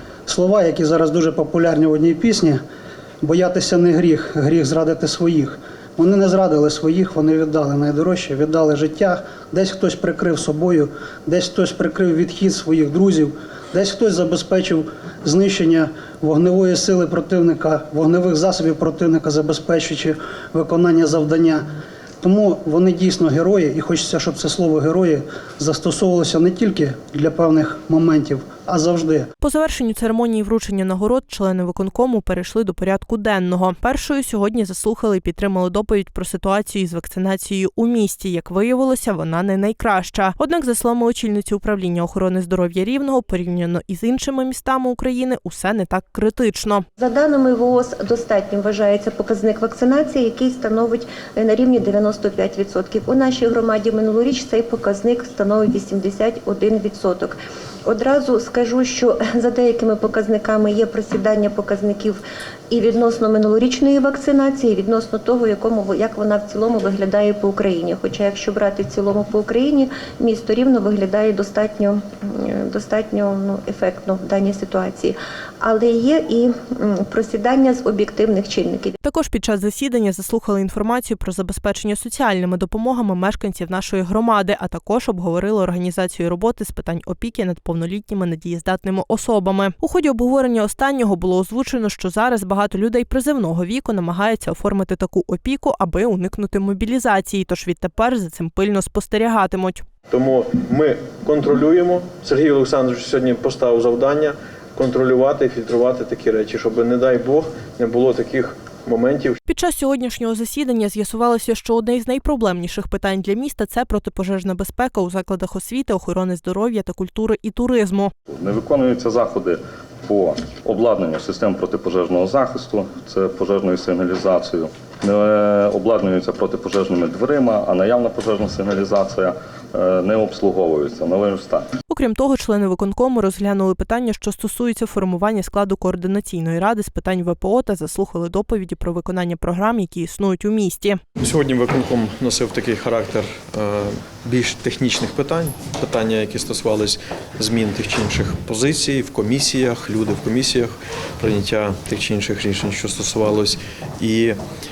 слова, які зараз дуже популярні в одній пісні. Боятися не гріх, гріх зрадити своїх. Вони не зрадили своїх, вони віддали найдорожче, віддали життя. Десь хтось прикрив собою, десь хтось прикрив відхід своїх друзів, десь хтось забезпечив знищення вогневої сили противника, вогневих засобів противника, забезпечуючи виконання завдання. Тому вони дійсно герої, і хочеться, щоб це слово герої застосовувалося не тільки для певних моментів, а завжди. По завершенню церемонії вручення нагород члени виконкому перейшли до порядку денного. Першою сьогодні заслухали і підтримали доповідь про ситуацію із вакцинацією у місті. Як виявилося, вона не найкраща. Однак, за словами очільниці управління охорони здоров'я рівного, порівняно із іншими містами України, усе не так критично. За даними ВООЗ, достатнім вважається показник вакцинації, який становить е, на рівні 95%. У нашій громаді минулоріч цей показник становить 81%. Одразу скажу, що за деякими показниками є просідання показників і відносно минулорічної вакцинації, і відносно того, якому як вона в цілому виглядає по Україні. Хоча, якщо брати в цілому по Україні, місто рівно виглядає достатньо достатньо ну, ефектно в даній ситуації. Але є і просідання з об'єктивних чинників. Також під час засідання заслухали інформацію про забезпечення соціальними допомогами мешканців нашої громади, а також обговорили організацію роботи з питань опіки над повнолітніми недієздатними особами. У ході обговорення останнього було озвучено, що зараз багато людей призивного віку намагаються оформити таку опіку, аби уникнути мобілізації. Тож відтепер за цим пильно спостерігатимуть. Тому ми контролюємо. Сергій Олександрович сьогодні поставив завдання контролювати і фільтрувати такі речі, щоб, не дай Бог, не було таких моментів, Під час сьогоднішнього засідання з'ясувалося, що одне із найпроблемніших питань для міста це протипожежна безпека у закладах освіти, охорони здоров'я та культури і туризму. Не виконуються заходи по обладнанню систем протипожежного захисту, це пожежною сигналізацією. Не обладнуються протипожежними дверима, а наявна пожежна сигналізація е, не обслуговується. Належить стані. Окрім того, члени виконкому розглянули питання, що стосуються формування складу координаційної ради з питань ВПО та заслухали доповіді про виконання програм, які існують у місті. Сьогодні виконком носив такий характер е, більш технічних питань, питання, які стосувались змін тих чи інших позицій в комісіях, люди в комісіях, прийняття тих чи інших рішень, що стосувалось, і, е,